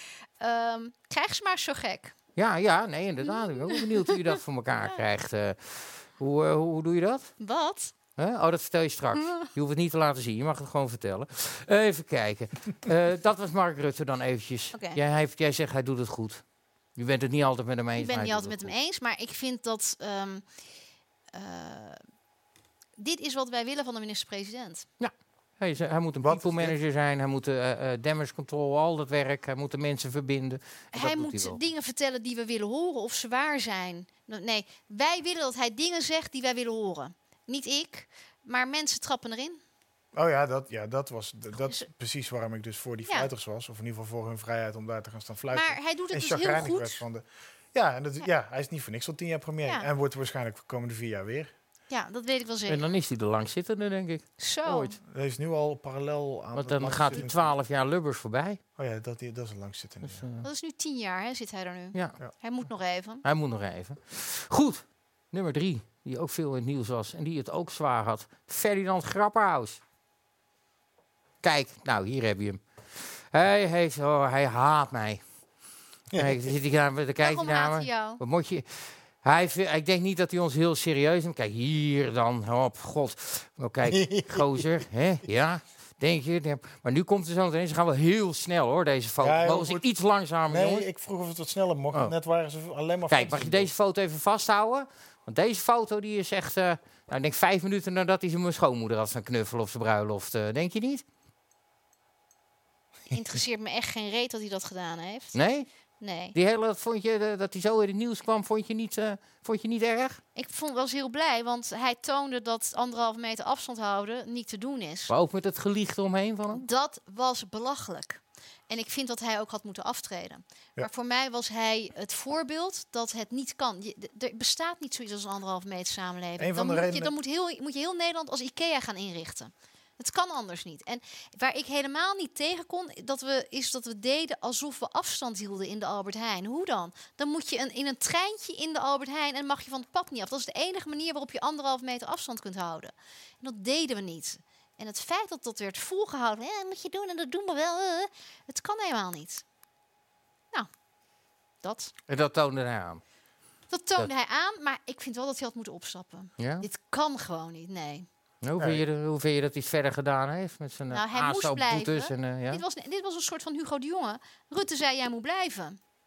ehm, krijg ze maar zo gek. Ja, ja, nee, inderdaad. Ik ben ook benieuwd hoe je dat voor elkaar krijgt. eh. hoe, eh, hoe, hoe doe je dat? Wat? Hè? Oh, dat vertel je straks. Je hoeft het niet te laten zien, je mag het gewoon vertellen. Even kijken. Eh, dat was Mark Rutte dan eventjes. Oké. Jij, hij heeft- jij zegt hij doet het goed. Je bent het niet altijd met hem eens. Ik ben maar het niet hij altijd doet met het hem eens, maar ik vind dat... ehm, eh, dit is wat wij willen van de minister-president. goed. Hij, is- hij moet een Wat is people manager zijn, hij moet de eh, eh, damage control, al dat werk, hij moet de mensen verbinden. En Hij dat doet moet wel. dingen vertellen die we willen horen of ze waar zijn. Nou, Nee, wij willen dat hij dingen zegt die wij willen horen. Niet ik, maar mensen trappen erin. Oh ja, dat, ja, dat, was, d- dat is Dus- precies waarom ik dus voor die Ja. fluiters was. Of in ieder geval voor hun vrijheid om daar te gaan staan fluiten. Maar hij doet het en dus heel chagrijnig werd goed. van de... Ja, en dat, ja, hij is niet voor niks al tien jaar premier. Ja. En wordt waarschijnlijk de komende vier jaar weer. Ja, dat weet ik wel En zeker. dan is hij de langzittende, denk ik. Zo. ooit. Hij is nu al parallel aan... Want dat dan gaat hij langzittende- 12 jaar Lubbers voorbij. Oh ja, dat, dat is een langzittende. Dus, eh, Dat is nu tien jaar, hè, zit hij er nu. ja, Hij moet nog even. hij moet nog even. Goed, nummer drie, die ook veel in het nieuws was en die het ook zwaar had. Ferdinand Grapperhaus. Kijk, nou, hier heb je hem. Hij, heeft, oh, hij haat mij. Ja. Kijk, dan zit hij daar met de kijkje Waarom naar haat me. hij jou? Wat moet je... Hij, vi- ik denk niet dat hij ons heel serieus neemt. Kijk, hier dan. Op, god. Nou, kijk, gozer. Hè? Ja, denk je. Ja. Maar nu komt er zo meteen. Ze gaan wel heel snel, hoor, deze foto. Ja, joh, Mogen ze moet- iets langzamer, Nee, eh, jongens? ik vroeg of het wat sneller mocht. Oh. Net waren ze alleen maar... Kijk, mag je deze foto even vasthouden? Want deze foto die is echt... eh, nou, ik denk vijf minuten nadat hij zijn schoonmoeder had gaan knuffelen op zijn bruiloft. eh, denk je niet? Interesseert me echt geen reet dat hij dat gedaan heeft. Nee? Nee. Die hele, dat vond je, eh, dat hij zo in het nieuws kwam, vond je niet, eh, vond je niet erg? Ik vond, was heel blij, want hij toonde dat anderhalve meter afstand houden niet te doen is. Maar ook met het gelicht omheen van hem? Dat was belachelijk. En ik vind dat hij ook had moeten aftreden. Maar voor mij was hij het voorbeeld dat het niet kan. Je- d- er bestaat niet zoiets als een anderhalve meter Een samenleving. van Dan, de moet, je, redenen- dan moet, heel, moet je heel Nederland als IKEA gaan inrichten. Het kan anders niet. En waar ik helemaal niet tegen kon, dat we, is dat we deden alsof we afstand hielden in de Albert Heijn. Hoe dan? Dan moet je een, in een treintje in de Albert Heijn en mag je van het pad niet af. Dat is de enige manier waarop je anderhalf meter afstand kunt houden. En dat deden we niet. En het feit dat dat werd volgehouden, hè, moet je doen en dat doen we wel. eh, het kan helemaal niet. Nou, dat. En dat toonde hij aan. Dat toonde hij aan, maar ik vind wel dat hij had moeten opstappen. Ja? Dit kan gewoon niet, nee. En Hoe, vind je, de- hoe vind je dat hij het verder gedaan heeft met zijn eh, Nou, hij moest aanstootboetes? En, blijven. eh, ja? Dit, was, dit was een soort van Hugo de Jonge. Rutte zei, jij moet blijven.